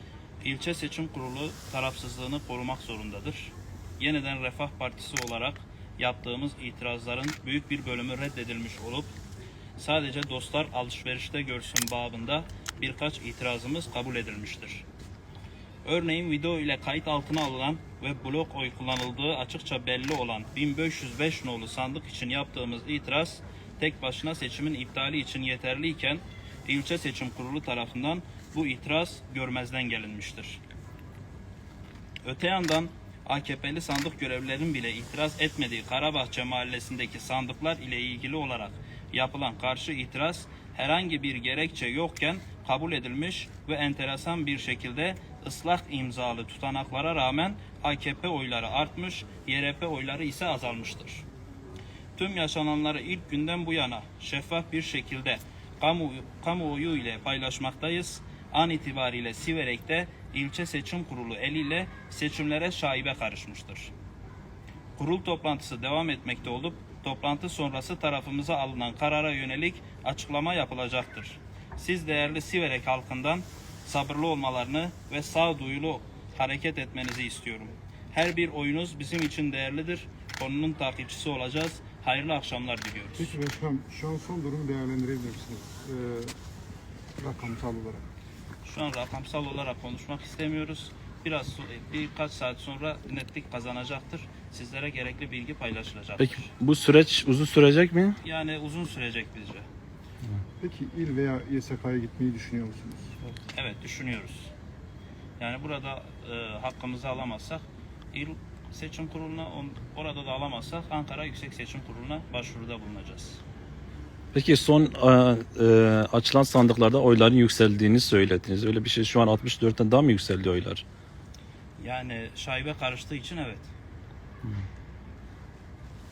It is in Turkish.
İlçe Seçim Kurulu tarafsızlığını korumak zorundadır. Yeniden Refah Partisi olarak yaptığımız itirazların büyük bir bölümü reddedilmiş olup sadece dostlar alışverişte görsün babında birkaç itirazımız kabul edilmiştir. Örneğin video ile kayıt altına alınan ve blok oy kullanıldığı açıkça belli olan 1505 nolu sandık için yaptığımız itiraz tek başına seçimin iptali için yeterliyken ilçe seçim kurulu tarafından bu itiraz görmezden gelinmiştir. Öte yandan AKP'li sandık görevlilerin bile itiraz etmediği Karabahçe mahallesindeki sandıklar ile ilgili olarak yapılan karşı itiraz herhangi bir gerekçe yokken kabul edilmiş ve enteresan bir şekilde ıslak imzalı tutanaklara rağmen AKP oyları artmış, YRP oyları ise azalmıştır. Tüm yaşananları ilk günden bu yana şeffaf bir şekilde kamu, kamuoyu ile paylaşmaktayız. An itibariyle Siverek'te ilçe seçim kurulu eliyle seçimlere şaibe karışmıştır. Kurul toplantısı devam etmekte olup toplantı sonrası tarafımıza alınan karara yönelik açıklama yapılacaktır. Siz değerli Siverek halkından sabırlı olmalarını ve sağduyulu hareket etmenizi istiyorum. Her bir oyunuz bizim için değerlidir. Konunun takipçisi olacağız. Hayırlı akşamlar diliyoruz. Peki başkanım şu an son durumu değerlendirebilir misiniz? Ee, rakamsal olarak. Şu an rakamsal olarak konuşmak istemiyoruz. Biraz birkaç saat sonra netlik kazanacaktır. Sizlere gerekli bilgi paylaşılacaktır. Peki bu süreç uzun sürecek mi? Yani uzun sürecek bizce. Peki il veya YSK'ya gitmeyi düşünüyor musunuz? Evet düşünüyoruz. Yani burada e, hakkımızı alamazsak il seçim kuruluna on- orada da alamazsak Ankara Yüksek Seçim Kurulu'na başvuruda bulunacağız. Peki son e, e, açılan sandıklarda oyların yükseldiğini söylediniz. Öyle bir şey şu an 64'ten daha mı yükseldi oylar? Yani şaibe karıştığı için evet.